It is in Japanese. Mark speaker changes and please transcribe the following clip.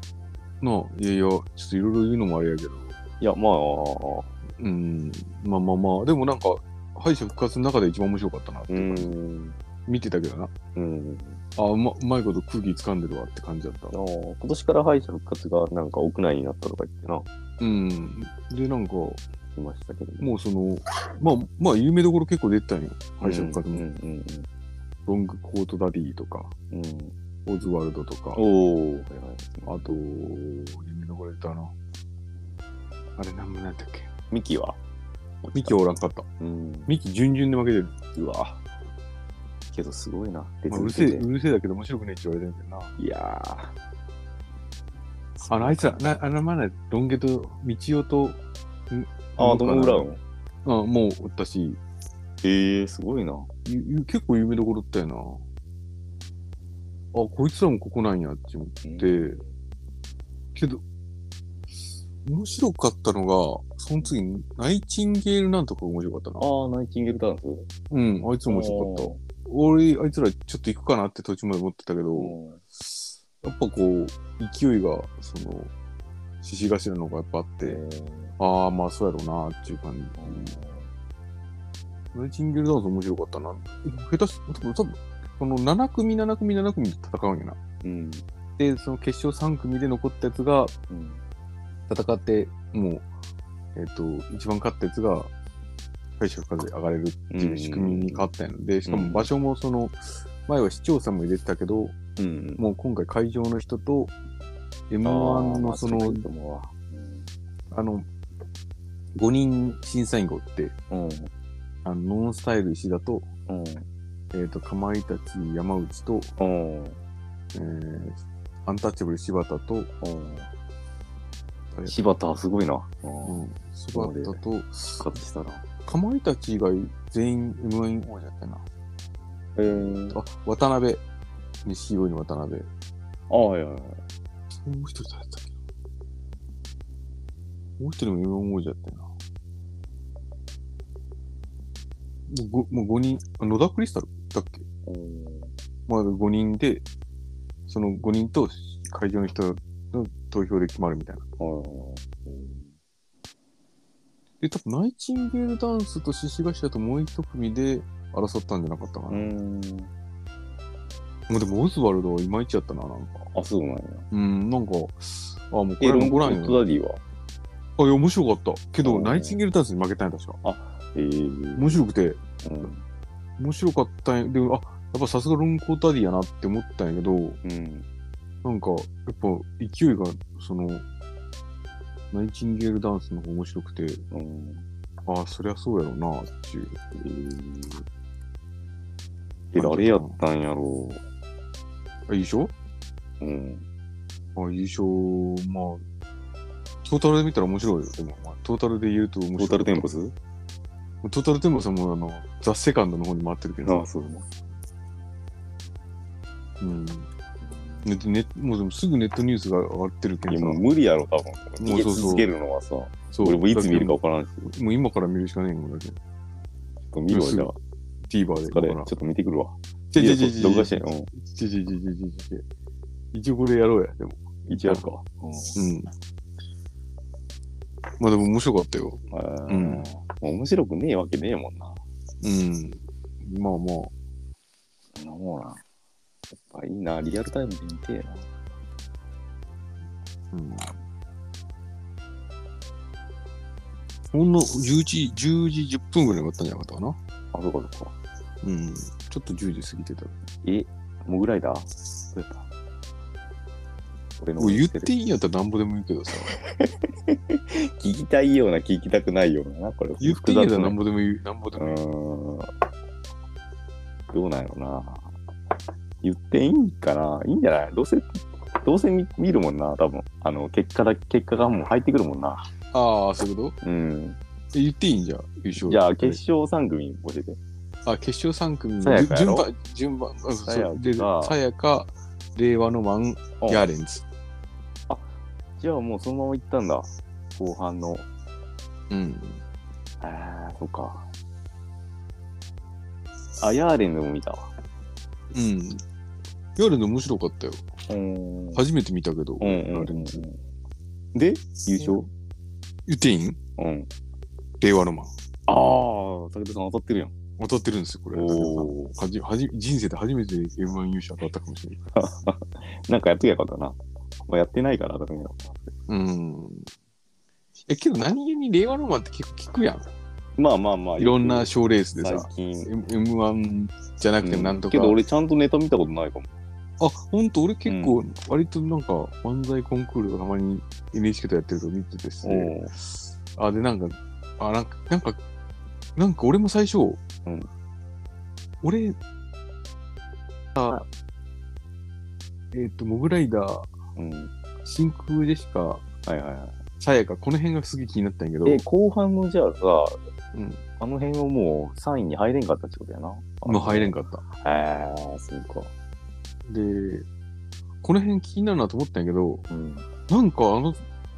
Speaker 1: なあ、いやいや、ちょっといろいろ言うのもあれやけど、
Speaker 2: いや、まあ、
Speaker 1: うん、まあまあまあ、でもなんか、敗者復活の中で一番面白かったなって
Speaker 2: う
Speaker 1: いう感じ、
Speaker 2: ん。
Speaker 1: 見てたけどな。
Speaker 2: うん。
Speaker 1: あうまうまいこと空気掴んでるわって感じだった
Speaker 2: あ。ー今年から敗者復活がなんか屋内になったとか言ってな、
Speaker 1: うん。で、なんか、も
Speaker 2: 来ましたけども。
Speaker 1: うその、まあ、まあ、有名どころ結構出てたんよ。敗者復活
Speaker 2: うん
Speaker 1: も。
Speaker 2: うん
Speaker 1: ロングコートダディとか、
Speaker 2: うん。うん、
Speaker 1: オズワルドとか、
Speaker 2: おお、はいはい。
Speaker 1: あと、有名どころ出たな。あれ、なんもなんだっけ。
Speaker 2: ミキは
Speaker 1: ミキおらんかった。
Speaker 2: うん。
Speaker 1: ミキ準々で負けてる。
Speaker 2: うわ。けどすごいな。出
Speaker 1: まあ、う
Speaker 2: 続
Speaker 1: るせえ、
Speaker 2: けて
Speaker 1: うるせえだけど面白くねえって言われてるけどな。
Speaker 2: いやー
Speaker 1: あの、あいつら、なあの前のロン毛と、道夫と、
Speaker 2: ああ、どの裏も。
Speaker 1: うん、もうおったし、
Speaker 2: ええー、すごいな。
Speaker 1: ゆゆ結構有名どころだったよな。あ、こいつらもここなんやって思って、けど、面白かったのが、その次、ナイチンゲールなんとか面白かったな。
Speaker 2: ああ、ナイチンゲールダンス
Speaker 1: うん、あいつも面白かった。俺、あいつらちょっと行くかなって途中まで思ってたけど、
Speaker 2: うん
Speaker 1: やっぱこう、勢いが、その、獅子頭の方がやっぱあって、ああ、まあそうやろうなっていう感じ。ナイチンゲールダンス面白かったな。下手し、多分この7組、7組、7組で戦うんやな。
Speaker 2: うん。
Speaker 1: で、その決勝3組で残ったやつが
Speaker 2: うん。
Speaker 1: 戦って、もう、えっ、と、一番勝ったやつが、敗者復活で上がれるっていう仕組みに変わったんやで、しかも場所もその、前は市長さんも入れてたけど、
Speaker 2: うん。
Speaker 1: もう今回会場の人と、
Speaker 2: あー
Speaker 1: M1
Speaker 2: ま
Speaker 1: の
Speaker 2: あ
Speaker 1: そ
Speaker 2: 少
Speaker 1: の
Speaker 2: ない、と思うわうん
Speaker 1: あの、5人審査員がおって、
Speaker 2: うん。
Speaker 1: あの、ノンスタイル石田と、
Speaker 2: うん。
Speaker 1: えっ、と、かまいたち山内と、
Speaker 2: うん。
Speaker 1: えー、アンタッチャブル柴田と、
Speaker 2: うん。柴田、すごいな。
Speaker 1: うん、柴田と、
Speaker 2: 復活したな。
Speaker 1: かまいたち以外全員 M1 王者やったな。
Speaker 2: えー、
Speaker 1: あ、渡辺。錦鯉の渡辺。も
Speaker 2: あ、はいはいは
Speaker 1: う一人誰だったっけなもう一人も M1 王者やったよな。もうごもう5人、あ野田クリスタルだっけ
Speaker 2: い。
Speaker 1: まあ5人で、その5人と会場の人の投票で決まるみたいな。
Speaker 2: は
Speaker 1: で、多分ナイチンゲールダンスと獅子頭ともう一組で争ったんじゃなかったかな。
Speaker 2: い。うん。
Speaker 1: もうでもオズワルドはいまいちやったな、なんか。
Speaker 2: あ、そうなんや。
Speaker 1: うん、なんか、あ、もうこ
Speaker 2: え、
Speaker 1: れ
Speaker 2: ロ
Speaker 1: も
Speaker 2: ング
Speaker 1: ご
Speaker 2: コ
Speaker 1: 覧
Speaker 2: ー
Speaker 1: よ。
Speaker 2: トダディは
Speaker 1: あ、いや、面白かった。け
Speaker 2: う
Speaker 1: ど、
Speaker 2: ん
Speaker 1: ナイチンゲールダンスに負けたんや、確か。
Speaker 2: ええー。
Speaker 1: 面白くて、
Speaker 2: うん。
Speaker 1: 面白かったんや。でも、あ、やっぱさすがロングコートダディやなって思ったんやけど、
Speaker 2: うん。
Speaker 1: なんか、やっぱ勢いが、その、ナイチンゲールダンスの方が面白くて、
Speaker 2: うん。
Speaker 1: ああ、そりゃそうやろうな、っていう。
Speaker 2: え、誰やったんやろ
Speaker 1: あ、優勝
Speaker 2: う。うん。
Speaker 1: あ、優勝、まあ、トータルで見たら面白いよ。でも、まあ、トータルで言うと面
Speaker 2: ト
Speaker 1: 白い。
Speaker 2: ータルテンポス
Speaker 1: トータルテンポスはもうあの、ザ・セカンドの方に回ってるけど。
Speaker 2: ああ、そうだね。
Speaker 1: うん。ね、ね、もうでもすぐネットニュースが上がってるけ
Speaker 2: い
Speaker 1: ど
Speaker 2: や、
Speaker 1: さ
Speaker 2: もう無理やろ、多分。
Speaker 1: も
Speaker 2: 逃
Speaker 1: う
Speaker 2: げ
Speaker 1: そうそう
Speaker 2: 続けるのはさ、
Speaker 1: そう
Speaker 2: 俺もいつ見るか
Speaker 1: だ
Speaker 2: 分からんし、ちょ
Speaker 1: けどもう今から見るしかないもんだけど。
Speaker 2: っと見るわ、じゃあ。
Speaker 1: TVer で。
Speaker 2: 疲れ、ち
Speaker 1: だ
Speaker 2: ょ
Speaker 1: から
Speaker 2: っと見てくるわ。
Speaker 1: ちょちょちょ
Speaker 2: い
Speaker 1: ち
Speaker 2: や
Speaker 1: ょ
Speaker 2: 録画して、うん。
Speaker 1: ちょちょちょちょちょちょ一応これやろうや、でも。
Speaker 2: 一応やるか。
Speaker 1: うん。まあでも面白かったよ。
Speaker 2: うん。
Speaker 1: うん
Speaker 2: もう面白くねえわけねえもんな。
Speaker 1: うん。まあまあ。
Speaker 2: そんなもんな。やっぱいいな、リアルタイムで見てえな。
Speaker 1: うんほんの10時、10時10分ぐらいだったんじゃなかったかな。
Speaker 2: あ、そうかそうか。
Speaker 1: うん。ちょっと10時過ぎてた。
Speaker 2: え、モグライダーどうやった俺の
Speaker 1: もう言っていいんやったらなんぼでも言うけどさ。
Speaker 2: 聞きたいような、聞きたくないようなな、これ。
Speaker 1: 言っていいんやったら
Speaker 2: な
Speaker 1: なんぼでも言う。なんぼで
Speaker 2: う
Speaker 1: も言う。
Speaker 2: ーん。どうなんやろな。言っていいんかないいんじゃないどうせ、どうせ見見るもんな、多分。あの、結果だ、結果がもう入ってくるもんな。
Speaker 1: ああ、そういうこ
Speaker 2: うん。
Speaker 1: とえ言っていいんじゃん、優勝。
Speaker 2: じゃあ、決勝3組教えて。
Speaker 1: あ、決勝3組
Speaker 2: さやかや
Speaker 1: 順
Speaker 2: ろ
Speaker 1: 番、順番。あ
Speaker 2: さや
Speaker 1: そ
Speaker 2: か
Speaker 1: うでさやか、令和のマン、
Speaker 2: うん
Speaker 1: ヤーレンズ。
Speaker 2: じゃあ、もうそのまま行ったんだ。後半の。
Speaker 1: うん。
Speaker 2: ああ、そっか。あ、ヤーレンでも見たわ。
Speaker 1: うん。ヤーレンズ面白かったよ。
Speaker 2: うん。うん
Speaker 1: 初めて見たけど。
Speaker 2: うん
Speaker 1: ヤ
Speaker 2: う
Speaker 1: ー
Speaker 2: ん
Speaker 1: レンズ
Speaker 2: うん。で、優勝
Speaker 1: 言っていいん
Speaker 2: うん。
Speaker 1: 令和のマン。
Speaker 2: ああ、武田さん当たってるやん。
Speaker 1: 当たってるんですよ、これ。
Speaker 2: お
Speaker 1: はじはじ人生で初めて M1 優勝当たったかもしれない。
Speaker 2: ー。なんかやっときゃよかったな。まあ、やってないから当たるんやろ
Speaker 1: うん。え、けど何気に令和ロマンって結構聞くやん。
Speaker 2: まあまあまあ。
Speaker 1: いろんな賞レースで
Speaker 2: 最
Speaker 1: さ、
Speaker 2: 近。
Speaker 1: M- M1 じゃなくて
Speaker 2: うん
Speaker 1: なんとか。
Speaker 2: けど俺ちゃんとネタ見たことないかも。
Speaker 1: あ、ほんと俺結構、割となんか漫才コンクールがたまに NHK とやってると見ててですね。
Speaker 2: おー
Speaker 1: あ、でなんか、あ、なんか、なんか、なんか俺も最初、
Speaker 2: ん
Speaker 1: 俺、あ、えっ、と、モグライダー、
Speaker 2: うん。は
Speaker 1: 真空ジェシカ、
Speaker 2: いはいは
Speaker 1: さやか、この辺がすげえ気になったんやけど
Speaker 2: い。で、、後半のじゃあさ、
Speaker 1: うん
Speaker 2: あの辺はもう3位に入れんかったってことやな。
Speaker 1: もう入れん
Speaker 2: か
Speaker 1: かった。
Speaker 2: った。あーそうか。
Speaker 1: で、この辺気になるなと思ったんやけど、
Speaker 2: うん。
Speaker 1: なんかあの、